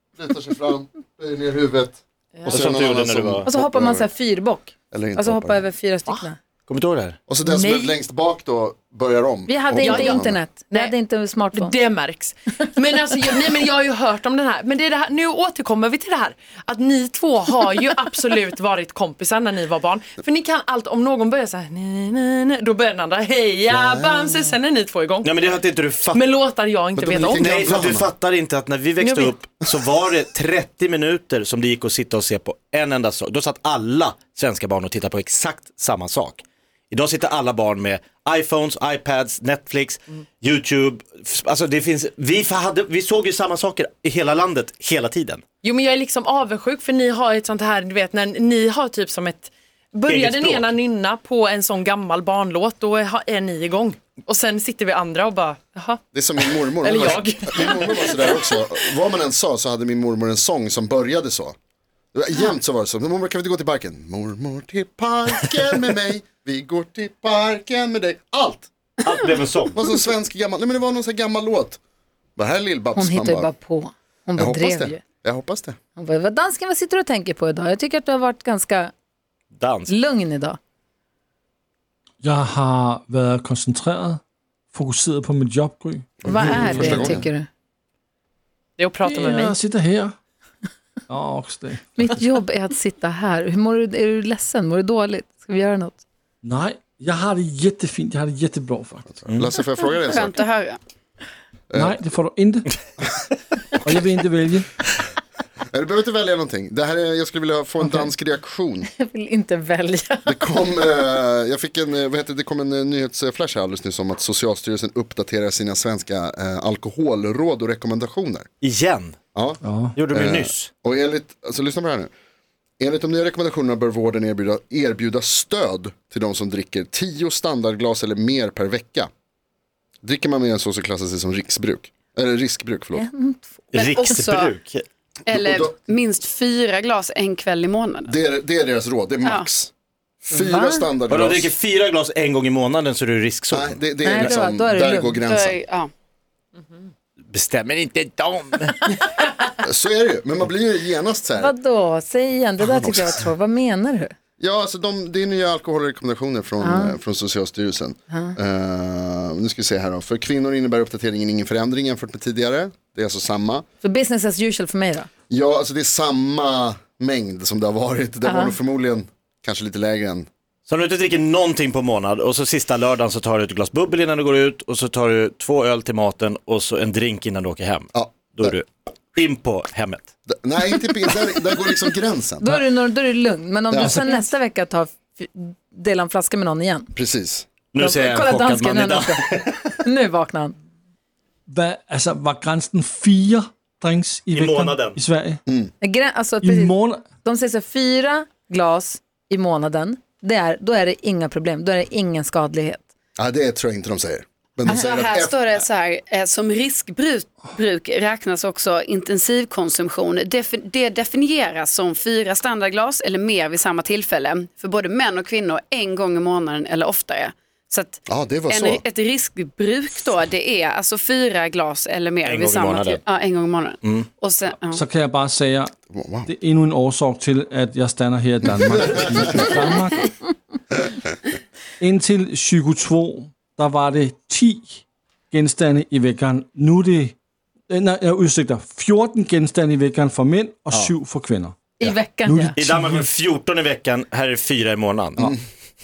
lutar sig fram, böjer ner huvudet. Och Sånt du gjorde när du var- Och så hoppar man så här över. fyrbock. Eller inte Alltså hoppa hoppar. över fyra stycken. Kommer du ihåg det här? Och så den som Nej. är längst bak då börjar om. Vi hade Och inte hoppar. internet. Vi Nej. hade inte smartphone. Det märks. Men, alltså, jag, nej, men jag har ju hört om den här. Men det är det här, nu återkommer vi till det här. Att ni två har ju absolut varit kompisar när ni var barn. För ni kan allt, om någon börjar så här, nej, nej, nej, då börjar den andra, heja Bamse, sen är ni två igång. Nej men det är att inte du fattar. Men låtar jag inte Men de vet är om. lika- Nej för att du Gamla. fattar inte att när vi växte Jag vet. upp så var det 30 minuter som det gick att sitta och se på en enda sak. Då satt alla svenska barn och tittade på exakt samma sak. Idag sitter alla barn med iPhones, iPads, Netflix, YouTube. F- Alltså det finns, vi, fa- hade, vi såg ju samma saker i hela landet hela tiden. Jo men jag är liksom avundsjuk för ni har ett sånt här, du vet när ni har typ som ett Börjar Eget den språk. ena nynna på en sån gammal barnlåt då är, är ni igång. Och sen sitter vi andra och bara, jaha. Det är som min mormor. Eller Hon var- jag. Min mormor var sådär också. Vad man än sa så hade min mormor en sång som började så. Det var- Jämt så var det så. Mormor kan vi inte gå till parken? Mormor till parken med mig. Vi går till parken med dig. Allt. Allt blev en sång. Det var så svensk gammal. Nej men det var någon sån här gammal låt. Vad här lill Hon hittade ju bara på. Hon Jag bara hoppas drev ju. det. Jag hoppas det. Hon bara, vad dansken, vad sitter du och tänker på idag? Jag tycker att du har varit ganska Dans. lugn idag. Jeg har været koncentreret, fokuseret på mit jobgry. Vad är Mm, det första gången. tycker du? Det är att prata med mig. Jeg sitter her. Åh, oh, det. Mitt jobb är att sitta här. Hur mår du? Är du ledsen? Mår du dåligt? Ska vi göra något? Nej, jeg har det jättefint. Jeg har det jättebra faktisk. Lasse får jag fråga dig en sak? Skönt att höra. Nej, det får du inte. Og jeg vil ikke vælge. Nej, Du behöver inte välja någonting. Det här är, jag skulle vilja få en dansk reaktion. Jag vill inte välja. Det kom, eh, jag fick en, eh, vad heter det, det kom en eh, nyhetsflash här alldeles nyss om att Socialstyrelsen uppdaterar sina svenska eh, alkoholråd och rekommendationer. Igen. Ja. Gjorde de ju nyss. Och enligt, alltså lyssna på det här nu. Enligt de nya rekommendationerna bör vården erbjuda, erbjuda stöd till de som dricker 10 standardglas eller mer per vecka. Dricker man med en sås så klassas det som riksbruk. Eller riskbruk, förlåt. Men Riksbruk. Eller Och minst fyra glas en kväll i månaden. Det, är, det är deras råd, det är max. Fyra Vadå, standardglas. dricker fyra glas en gång i månaden så är du i riskzonen? Nej, det, det är Nej, då- liksom, då är det där lugnt. går gränsen. Då är- Ja. Bestämmer inte dem. Så är det ju, men man blir ju genast så här. Vadå, säg igen, det där tyckte jag var tråkigt. Vad menar du? Ja, alltså de, det är nya alkoholrekommendationer från, eh, från Socialstyrelsen. Eh, nu ska vi se här då. För kvinnor innebär uppdateringen ingen förändring jämfört med tidigare. Det är alltså samma. Så business as usual för mig då? Ja, alltså det är samma mängd som det har varit. Det var nog förmodligen kanske lite lägre än. Så om du inte dricker någonting på månad och så sista lördagen så tar du ett glas bubbel innan du går ut och så tar du två öl till maten och så en drink innan du åker hem. Ja, Då är du in på hemmet. d- nej, inte på- där, där går liksom gränsen. Då är, du, då är du lugn, men om Ja. alltså du sen nästa vecka tar, f- delar en flaska med någon igen. Precis. Nu ser jag en Kolla chockad dansken, man han idag. också. nu vaknar han. Hvad, altså, var grænsen fire drinks i, I måneden. I Sverige? Grä- Alltså, I precis. måneden? De säger så här, fyra glas i månaden, det är, då är det inga problem, då är det ingen skadlighet. Ja, det tror jag inte de säger. Men de Så säger här att står det så här, eh, som riskbruk bruk räknas också intensivkonsumtion. Def, det definieras som fyra standardglas eller mer vid samma tillfälle för både män och kvinnor en gång i månaden eller oftare. Så att Ja, det var en, så. ett riskbruk då, det är alltså fyra glas eller mer En gång vid i samma månaden. Mm. till- Ja, en gång i månaden. Och sen, ja. Så kan jeg bare sige, at Wow. det er endnu en årsag til, at jeg stander her i Danmark. I Danmark. Indtil psykotro, der var det 10 genstande i vækkeren. Nu er det øh, nej, jeg udsigter 14 genstande i vækkeren for mænd og 7 for kvinder. I veckan ja. I Danmark är det 14 i veckan, här är det 4 i månaden.